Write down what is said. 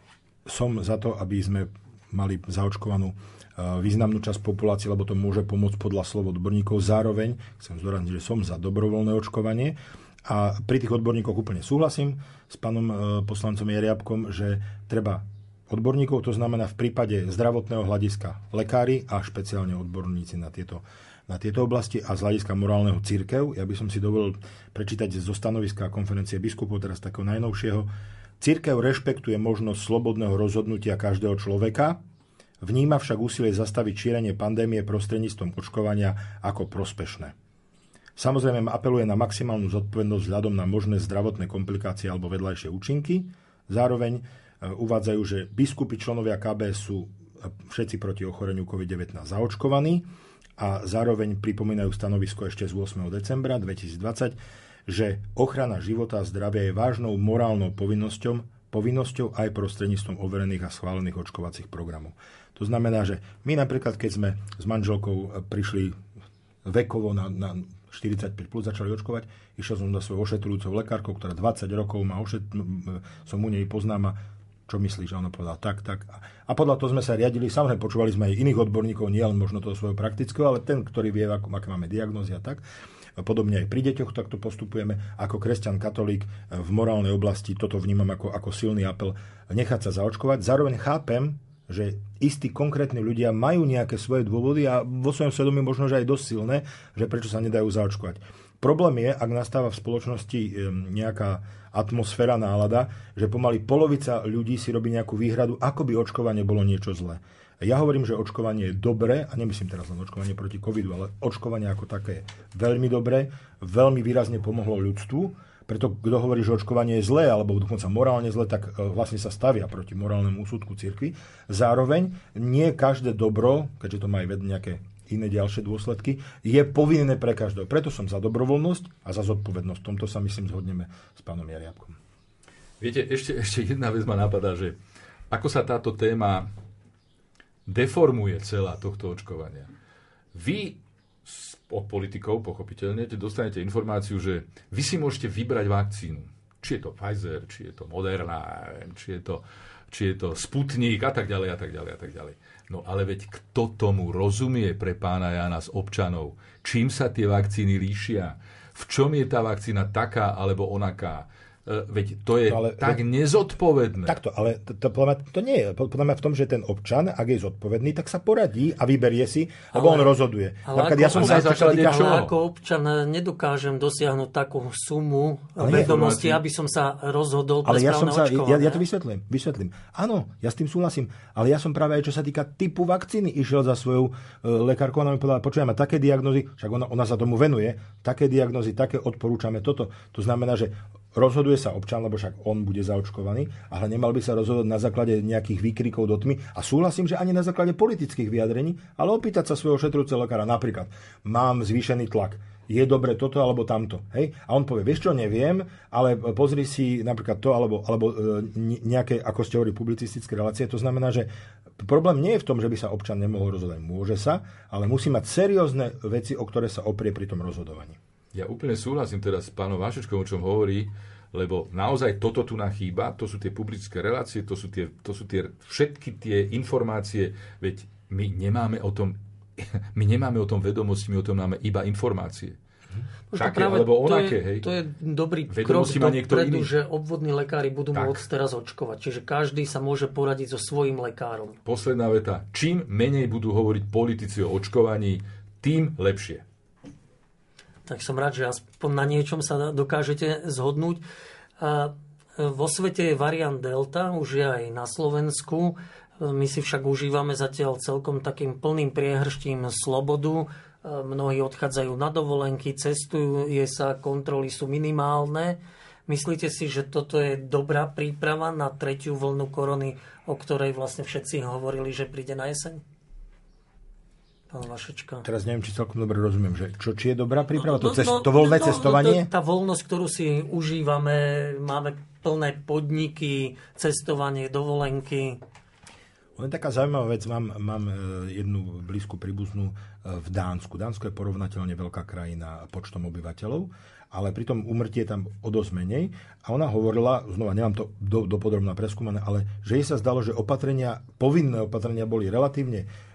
Som za to, aby sme mali zaočkovanú významnú časť populácie, lebo to môže pomôcť podľa slov odborníkov. Zároveň chcem zdôrazniť, že som za dobrovoľné očkovanie a pri tých odborníkoch úplne súhlasím s pánom e, poslancom Jariabkom, že treba odborníkov, to znamená v prípade zdravotného hľadiska lekári a špeciálne odborníci na tieto, na tieto oblasti a z hľadiska morálneho církev. Ja by som si dovolil prečítať zo stanoviska konferencie biskupov, teraz takého najnovšieho. Církev rešpektuje možnosť slobodného rozhodnutia každého človeka, Vníma však úsilie zastaviť šírenie pandémie prostredníctvom očkovania ako prospešné. Samozrejme apeluje na maximálnu zodpovednosť vzhľadom na možné zdravotné komplikácie alebo vedľajšie účinky. Zároveň e, uvádzajú, že biskupy členovia KB sú e, všetci proti ochoreniu COVID-19 zaočkovaní a zároveň pripomínajú stanovisko ešte z 8. decembra 2020, že ochrana života a zdravia je vážnou morálnou povinnosťou, povinnosťou aj prostredníctvom overených a schválených očkovacích programov. To znamená, že my napríklad, keď sme s manželkou prišli vekovo na, na 45 plus začali očkovať, išiel som za svojou ošetrujúcou lekárkou, ktorá 20 rokov má ošet... som u nej poznáma, čo myslíš? A ona povedala tak, tak. A podľa toho sme sa riadili, samozrejme počúvali sme aj iných odborníkov, nie len možno toho svojho praktického, ale ten, ktorý vie, ako, aké máme diagnózy a tak. Podobne aj pri deťoch takto postupujeme. Ako kresťan katolík v morálnej oblasti toto vnímam ako, ako silný apel nechať sa zaočkovať. Zároveň chápem, že istí konkrétni ľudia majú nejaké svoje dôvody a vo svojom svedomí možno, že aj dosť silné, že prečo sa nedajú zaočkovať. Problém je, ak nastáva v spoločnosti nejaká atmosféra, nálada, že pomaly polovica ľudí si robí nejakú výhradu, ako by očkovanie bolo niečo zlé. Ja hovorím, že očkovanie je dobré, a nemyslím teraz len očkovanie proti covidu, ale očkovanie ako také je veľmi dobré, veľmi výrazne pomohlo ľudstvu preto kto hovorí, že očkovanie je zlé alebo dokonca morálne zlé, tak e, vlastne sa stavia proti morálnemu úsudku cirkvi. Zároveň nie každé dobro, keďže to má aj nejaké iné ďalšie dôsledky, je povinné pre každého. Preto som za dobrovoľnosť a za zodpovednosť. V tomto sa myslím zhodneme s pánom Jariabkom. Viete, ešte, ešte jedna vec ma napadá, že ako sa táto téma deformuje celá tohto očkovania. Vy od politikov, pochopiteľne, dostanete informáciu, že vy si môžete vybrať vakcínu. Či je to Pfizer, či je to Moderna, či je to, či je to Sputnik a tak ďalej a tak ďalej a tak ďalej. No ale veď kto tomu rozumie pre pána Jana z občanov? Čím sa tie vakcíny líšia? V čom je tá vakcína taká alebo onaká? E, veď to je ale, tak nezodpovedné. Takto, ale to, to, to, to nie je. Podľa mňa v tom, že ten občan, ak je zodpovedný, tak sa poradí a vyberie si, lebo ale, on rozhoduje. Ale ako, ja som sa týka, ale ako občan nedokážem dosiahnuť takú sumu vedomosti, aby som sa rozhodol ale ja som sa, ja, ja to vysvetlím, vysvetlím. Áno, ja s tým súhlasím, ale ja som práve aj čo sa týka typu vakcíny išiel za svojou uh, lekárkou, ona mi povedala, počujeme také diagnozy, však ona, ona sa tomu venuje, také diagnozy, také odporúčame toto. To znamená, že rozhoduje sa občan, lebo však on bude zaočkovaný, ale nemal by sa rozhodovať na základe nejakých výkrikov do tmy. A súhlasím, že ani na základe politických vyjadrení, ale opýtať sa svojho šetrúceho lekára. Napríklad, mám zvýšený tlak, je dobre toto alebo tamto. Hej? A on povie, vieš čo, neviem, ale pozri si napríklad to alebo, alebo e, nejaké, ako ste hovorili, publicistické relácie. To znamená, že problém nie je v tom, že by sa občan nemohol rozhodovať. Môže sa, ale musí mať seriózne veci, o ktoré sa oprie pri tom rozhodovaní. Ja úplne súhlasím teda s pánom Vašečkom, o čom hovorí, lebo naozaj toto tu na chýba, to sú tie publické relácie, to sú, tie, to sú tie, všetky tie informácie, veď my nemáme o tom, my nemáme o tom vedomosti, my o tom máme iba informácie. Také, práve alebo onaké, to je, hej. To je dobrý Vedomosti krok dopredu, že obvodní lekári budú tak. môcť teraz očkovať. Čiže každý sa môže poradiť so svojím lekárom. Posledná veta. Čím menej budú hovoriť politici o očkovaní, tým lepšie tak som rád, že aspoň na niečom sa dokážete zhodnúť. A e, vo svete je variant Delta, už je aj na Slovensku. My si však užívame zatiaľ celkom takým plným priehrštím slobodu. E, mnohí odchádzajú na dovolenky, cestujú, je sa, kontroly sú minimálne. Myslíte si, že toto je dobrá príprava na tretiu vlnu korony, o ktorej vlastne všetci hovorili, že príde na jeseň? Pán Vašečka. Teraz neviem, či celkom dobre rozumiem, že čo, či je dobrá príprava, to, cest, no, to voľné no, cestovanie? No, tá voľnosť, ktorú si užívame, máme plné podniky, cestovanie, dovolenky. Len taká zaujímavá vec, mám, mám e, jednu blízku príbuznú e, v Dánsku. Dánsko je porovnateľne veľká krajina počtom obyvateľov, ale pritom umrtie je tam o dosť menej. A ona hovorila, znova nemám to do, dopodrobná preskúmané, ale že jej sa zdalo, že opatrenia, povinné opatrenia boli relatívne